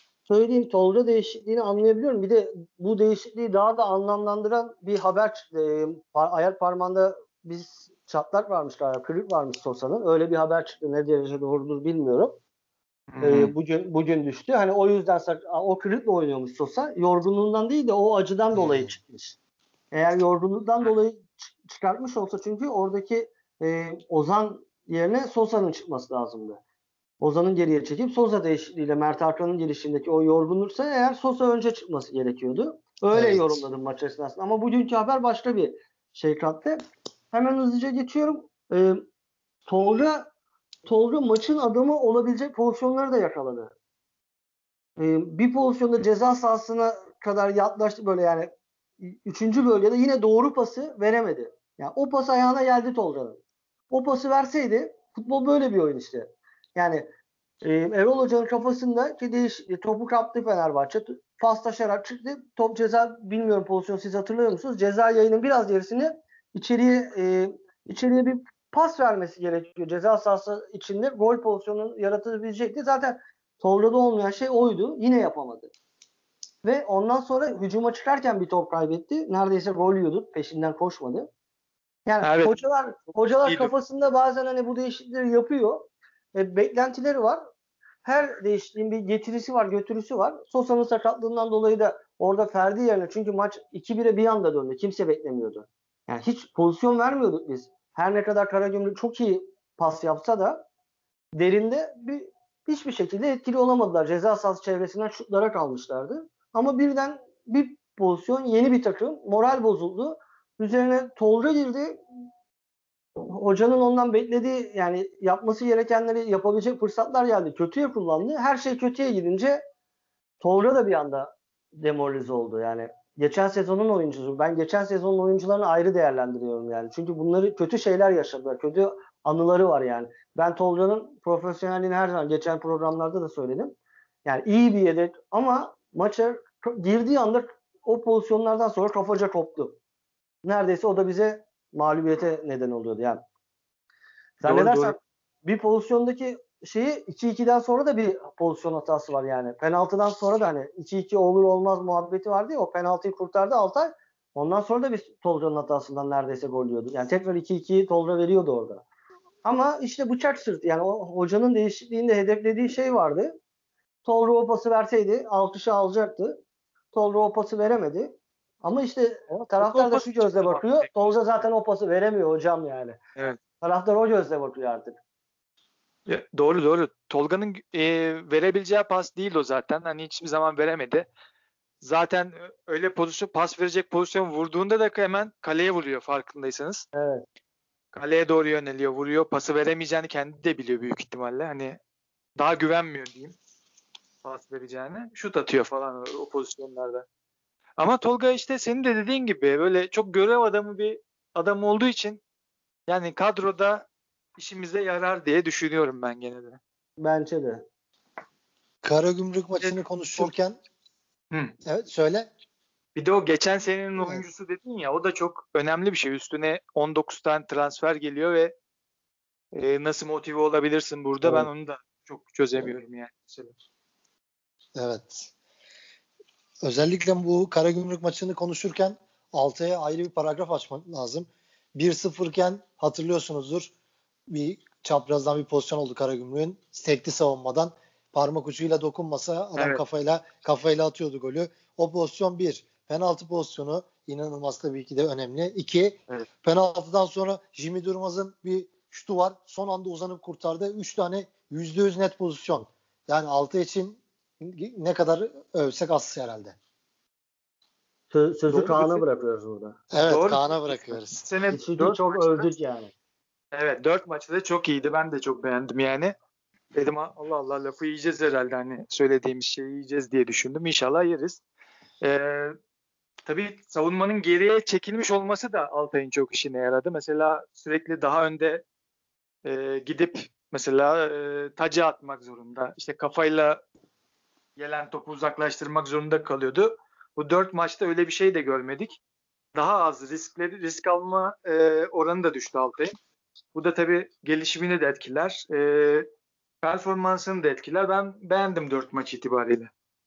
söyleyeyim Tolga değişikliğini anlayabiliyorum. Bir de bu değişikliği daha da anlamlandıran bir haber. E, par- ayak parmağında biz çatlak varmış galiba. Kırık varmış Sosa'nın. Öyle bir haber çıktı. Ne derece doğrudur bilmiyorum. E, bugün bugün düştü. Hani o yüzden o kırıkla oynuyormuş Sosa. Yorgunluğundan değil de o acıdan dolayı çıkmış. Eğer yorgunluktan dolayı çı- çıkartmış olsa çünkü oradaki e, Ozan yerine Sosa'nın çıkması lazımdı. Ozan'ın geriye çekip Sosa değişikliğiyle Mert Hakan'ın girişindeki o yorgunluksa eğer Sosa önce çıkması gerekiyordu. Öyle Evet. yorumladım maç esnasında. Ama bugünkü haber başka bir şey kattı. Hemen hızlıca geçiyorum. Ee, Tolga Tolga maçın adamı olabilecek pozisyonları da yakaladı. Ee, bir pozisyonda ceza sahasına kadar yaklaştı böyle yani üçüncü bölgede yine doğru pası veremedi. Yani o pas ayağına geldi Tolga'nın. O pası verseydi futbol böyle bir oyun işte. Yani e, Erol Hoca'nın kafasında ki değiş, e, topu kaptı Fenerbahçe. Paslaşarak çıktı. Top ceza bilmiyorum pozisyon siz hatırlıyor musunuz? Ceza yayının biraz gerisini içeriye e, içeriye bir pas vermesi gerekiyor. Ceza sahası içinde gol pozisyonu yaratabilecekti. Zaten Tolga'da olmayan şey oydu. Yine yapamadı. Ve ondan sonra hücuma çıkarken bir top kaybetti. Neredeyse gol yiyordu. Peşinden koşmadı. Yani Evet. hocalar hocalar İyiydi. kafasında bazen hani bu değişiklikleri yapıyor. E, beklentileri var. Her değişikliğin bir getirisi var, götürüsü var. Sosa'nın sakatlığından dolayı da orada Ferdi yerine çünkü maç 2-1'e bir anda döndü. Kimse beklemiyordu. Yani hiç pozisyon vermiyorduk biz. Her ne kadar Karagümrük çok iyi pas yapsa da derinde bir hiçbir şekilde etkili olamadılar. Ceza sahası çevresinden şutlara kalmışlardı. Ama birden bir pozisyon yeni bir takım moral bozuldu. Üzerine Tolga girdi. Hocanın ondan beklediği yani yapması gerekenleri yapabilecek fırsatlar geldi. Kötüye kullandı. Her şey kötüye gidince Tolga da bir anda demoralize oldu. Yani geçen sezonun oyuncusu. Ben geçen sezonun oyuncularını ayrı değerlendiriyorum yani. Çünkü bunları kötü şeyler yaşadılar. Kötü anıları var yani. Ben Tolga'nın profesyonelliğini her zaman geçen programlarda da söyledim. Yani iyi bir yedek ama maça girdiği anda o pozisyonlardan sonra kafaca koptu. Neredeyse o da bize mağlubiyete neden oluyordu yani. Zannedersem doğru. bir pozisyondaki şeyi 2-2'den sonra da bir pozisyon hatası var yani. Penaltıdan sonra da hani 2-2 olur olmaz muhabbeti vardı ya o penaltıyı kurtardı Altay. Ondan sonra da bir Tolga'nın hatasından neredeyse gol yiyordu. Yani tekrar 2-2'yi Tolga veriyordu orada. Ama işte bıçak sırtı yani o hocanın değişikliğinde hedeflediği şey vardı. Tolga o pası verseydi alkışı alacaktı. Tolga o pası veremedi. Ama işte taraftar da şu gözle bakıyor. bak. Tolga zaten o pası veremiyor hocam yani. Evet. Taraftar o gözle bakıyor artık. Doğru doğru. Tolga'nın e, verebileceği pas değil o zaten. Hani hiçbir zaman veremedi. Zaten öyle pozisyon pas verecek pozisyon vurduğunda da hemen kaleye vuruyor farkındaysanız. Evet. Kaleye doğru yöneliyor, vuruyor. Pası veremeyeceğini kendi de biliyor büyük ihtimalle. Hani daha güvenmiyor diyeyim. Pas vereceğine. Şut atıyor falan o pozisyonlarda. Ama Tolga işte senin de dediğin gibi böyle çok görev adamı bir adam olduğu için yani kadroda işimize yarar diye düşünüyorum ben gene de. Bence de. Karagümrük maçını konuşurken Hı. evet söyle. Bir de o geçen senenin Evet. oyuncusu dedin ya o da çok önemli bir şey. Üstüne 19 tane transfer geliyor ve e, nasıl motive olabilirsin burada ben Evet. onu da çok çözemiyorum yani. Mesela. Evet. Özellikle bu Karagümrük maçını konuşurken Altay'a ayrı bir paragraf açmak lazım. 1-0 iken hatırlıyorsunuzdur bir çaprazdan bir pozisyon oldu Karagümrük'ün. Tekli savunmadan parmak ucuyla dokunmasa adam Evet. kafayla kafayla atıyordu golü. O pozisyon bir. Penaltı pozisyonu inanılmaz tabii ki de önemli. İki, Evet. penaltıdan sonra Jimmy Durmaz'ın bir şutu var. Son anda uzanıp kurtardı. Üç tane %100 net pozisyon. Yani Altay için ne kadar övsek az herhalde. Sö- sözü Doğru Kaan'a bırakıyoruz burada. Evet Doğru. Kaan'a bırakıyoruz. Sene çok övdük yani. Evet 4 maçta da çok iyiydi. Ben de çok beğendim yani. Dedim Allah Allah lafı yiyeceğiz herhalde hani söylediğimiz şeyi yiyeceğiz diye düşündüm. İnşallah yeriz. Ee, tabii savunmanın geriye çekilmiş olması da Altay'ın çok işine yaradı. Mesela sürekli daha önde e, gidip mesela e, tacı atmak zorunda. İşte kafayla gelen topu uzaklaştırmak zorunda kalıyordu. Bu dört maçta öyle bir şey de görmedik. Daha az riskleri risk alma e, oranı da düştü Altay'ın. Bu da tabii gelişimini de etkiler. E, performansını da etkiler. Ben beğendim 4 maç itibariyle.